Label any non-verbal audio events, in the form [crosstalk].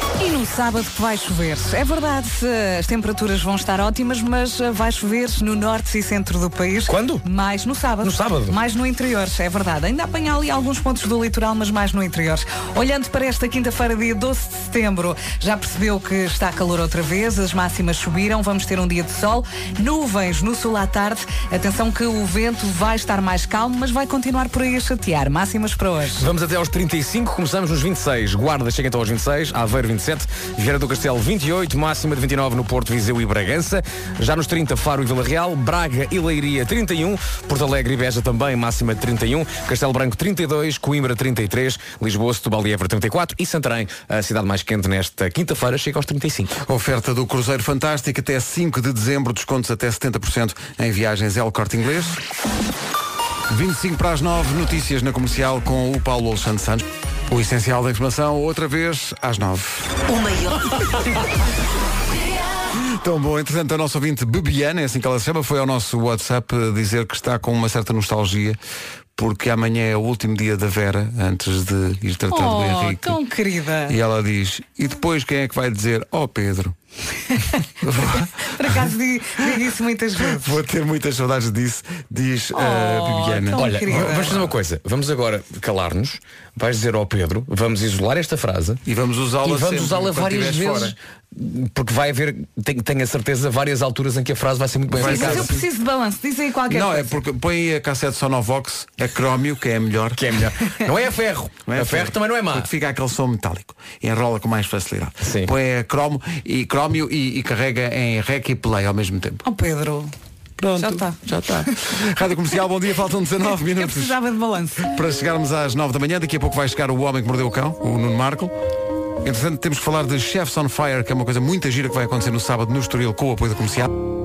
E no sábado que vai chover. É verdade, eh, as temperaturas vão estar ótimas, mas eh, vai chover no norte e centro do país. Quando? Mais no sábado. No sábado? Mais no interior, é verdade. Ainda apanha ali alguns pontos do litoral, mas mais no interior. Olhando para esta quinta-feira, dia 12 de setembro, já percebeu Viseu que está calor outra vez, as máximas subiram, vamos ter um dia de sol, nuvens no sul à tarde. Atenção que o vento vai estar mais calmo, mas vai continuar por aí a chatear. Máximas para hoje. Vamos até aos 35, começamos nos 26. Guarda chega então aos 26, Aveiro 27, Vieira do Castelo 28, máxima de 29 no Porto, Viseu e Bragança. Já nos 30, Faro e Vila Real, Braga e Leiria 31, Porto Alegre e Beja também, máxima de 31, Castelo Branco 32, Coimbra 33, Lisboa, Setúbal e Évora 34 e Santarém, a cidade mais quente nesta quinta-feira, chega aos 35. Oferta do Cruzeiro Fantástico até 5 de dezembro, descontos até 70% em viagens El Corte Inglês. 25 para as 9, notícias na comercial com o Paulo Alexandre Santos. O essencial da informação, outra vez às 9. O maior. [laughs] Tão bom, entretanto, a nossa ouvinte Bebiana, é assim que ela se chama, foi ao nosso WhatsApp eh, dizer que está com uma certa nostalgia, porque amanhã é o último dia da Vera, antes de ir tratando do Oh, Henrique. tão querida. E ela diz, e depois quem é que vai dizer, oh Pedro, Por acaso digo, digo isso muitas vezes. vou ter muitas saudades disso, diz eh, a Oh, Bebiana. Olha, vamos fazer uma coisa. Vamos agora calar-nos. Vais dizer ao Pedro, vamos isolar esta frase. E vamos usá-la E vamos sempre, usá-la quando várias estiveres vezes. Porque vai haver, tenho, tenho a certeza, várias alturas em que a frase vai ser muito bem Sim, mas aplicada. eu preciso de balanço, diz aí qualquer Não, é coisa. porque põe aí a cassete Sonovox, a crómio, que é a melhor. Que é melhor. [laughs] Não é a ferro. A ferro também não é má. Porque fica aquele som metálico. Enrola com mais facilidade. Põe a cromo e crómio e, e carrega em rec e play ao mesmo tempo. Oh Pedro. Pronto. Já está. Já está. Rádio Comercial, bom dia. [laughs] Faltam 19 minutos. Precisava de balanço. Para chegarmos às 9 da manhã, daqui a pouco vai chegar o Homem que Mordeu o Cão, o Nuno Marco. Entretanto, temos que falar de Chefs on Fire, que é uma coisa muito gira que vai acontecer no sábado no Estoril com o apoio da comercial.